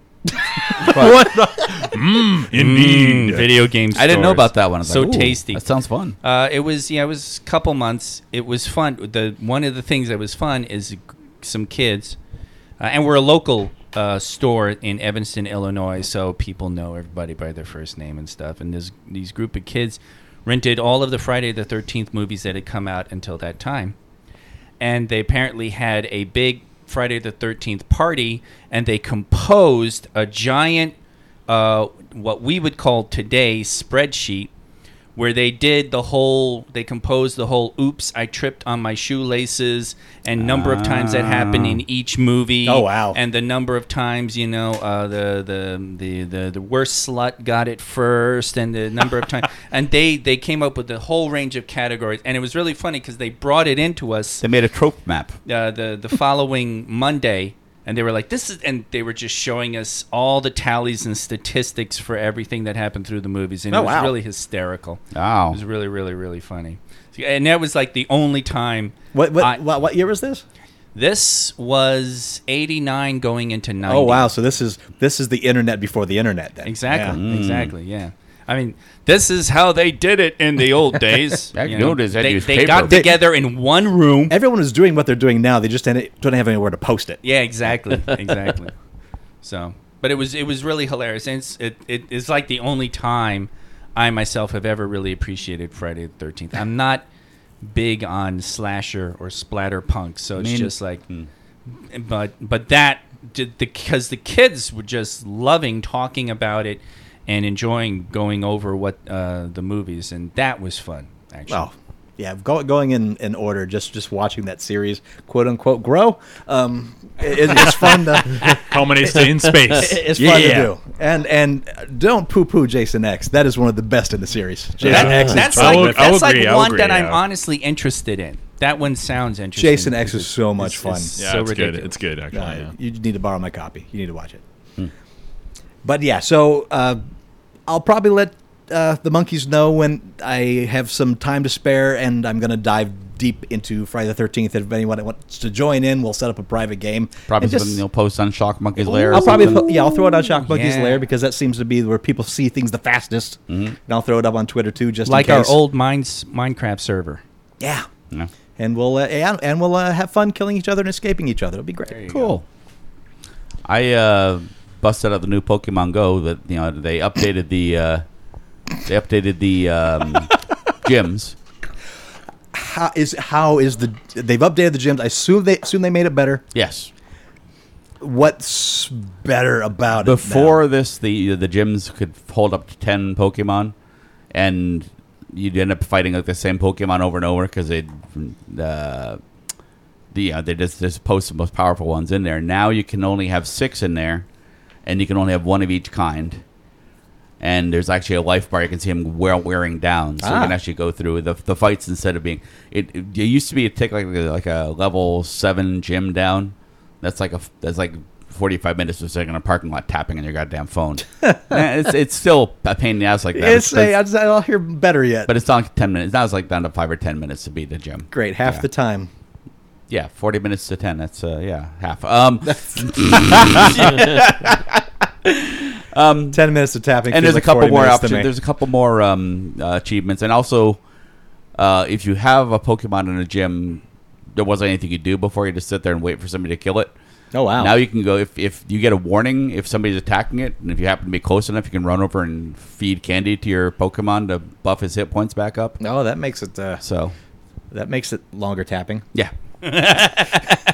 Mm. Indeed. video game. I didn't know stores. about that one. I was so like, "Ooh, tasty. That sounds fun. Uh, it was yeah, it was a couple months. It was fun. The one of the things that was fun is some kids, uh, and we're a local uh, store in Evanston, Illinois, so people know everybody by their first name and stuff. And this these group of kids rented all of the Friday the Thirteenth movies that had come out until that time, and they apparently had a big Friday the Thirteenth party, and they composed a giant. Uh, what we would call today spreadsheet where they did the whole, they composed the whole "Oops, I tripped on my shoelaces" and number of times that happened in each movie. Ah. Oh, wow. And the number of times you know uh, the, the the the the worst slut got it first, and the number of times, and they they came up with the whole range of categories, and it was really funny because they brought it into us They made a trope map. uh, the the following Monday, and they were like, "This is," and they were just showing us all the tallies and statistics for everything that happened through the movies, and Oh, it was wow. really hysterical. Wow. It was really, really, really funny. So, And that was like the only time. What what, I- what what year was this? This was eighty nine going into ninety. Oh wow! So this is this is the internet before the internet. Then Exactly. Exactly. Yeah. Mm. I mean, this is how they did it in the old days. Back you in the old days, they they, used they paper. got together in one room. Everyone is doing what they're doing now. They just didn't- don't have anywhere to post it. Yeah, exactly, exactly. so, but it was it was really hilarious, and it's, it, it is like the only time I myself have ever really appreciated Friday the Thirteenth. I'm not big on slasher or splatter punk, so it's mean- just like, Hmm. but but that did because the kids were just loving talking about it and enjoying going over what uh, the movies, and that was fun. Actually, Well, yeah, go, going in, in order, just just watching that series, quote unquote, grow. Um, it, it's fun to Culminates to in space. it's fun Yeah. to do. And and don't poo poo Jason X. That is one of the best in the series. Jason Yeah. X is that's I like, will- I will that's like agree, I will one agree, that I'm yeah. honestly interested in. That one sounds interesting. Jason X because is so it's- much it's- fun. it's yeah, so it's ridiculous. good. It's good actually. Uh, yeah. You need to borrow my copy. You need to watch it. But yeah, so uh, I'll probably let uh, the monkeys know when I have some time to spare, and I'm going to dive deep into Friday the Thirteenth. If anyone wants to join in, we'll set up a private game. Probably And just- something they'll post on Shock Monkey's Lair. or I'll probably something. put- yeah, I'll throw it on Shock Monkey's yeah. Lair because that seems to be where people see things the fastest, and I'll throw it up on Twitter too, just like in our case. old Mines, Minecraft server. yeah. Yeah. And we'll uh, and, and we'll uh, have fun killing each other and escaping each other. It'll be great. Cool. I uh, busted out the new Pokemon Go that you know they updated the uh, they updated the um, gyms. how is how is the they've updated the gyms. I assume they assume they made it better. Yes. What's better about it? now? Before this, the the gyms could hold up to ten Pokemon, and you'd end up fighting like the same Pokemon over and over because they, uh, the yeah, they just just post the most powerful ones in there. Now you can only have six in there, and you can only have one of each kind. And there's actually a life bar you can see him wear, wearing down, so you can Ah. actually go through the, the fights instead of being. It, it used to be it take like a- like a level seven gym down. That's like a f- that's like forty five minutes of sitting in a parking lot tapping on your goddamn phone. Eh, it's it's still a pain in the ass like that. it's but, a, I'll hear better yet. but it's not like ten minutes. Now it's like down to five or ten minutes to beat the gym. great, half yeah. the time. Yeah, forty minutes to ten. That's uh, yeah, half. Um, Mm-hmm. Ten minutes of tapping, and feels there's like a couple 40 more minutes to me. options. There's a couple more um, uh, achievements, and also uh, if you have a Pokemon in a gym, there wasn't anything you do before. You just sit there and wait for somebody to kill it. Oh wow! Now you can go if, if you get a warning if somebody's attacking it, and if you happen to be close enough, you can run over and feed candy to your Pokemon to buff his hit points back up. oh, that makes it uh, So that makes it longer tapping. yeah,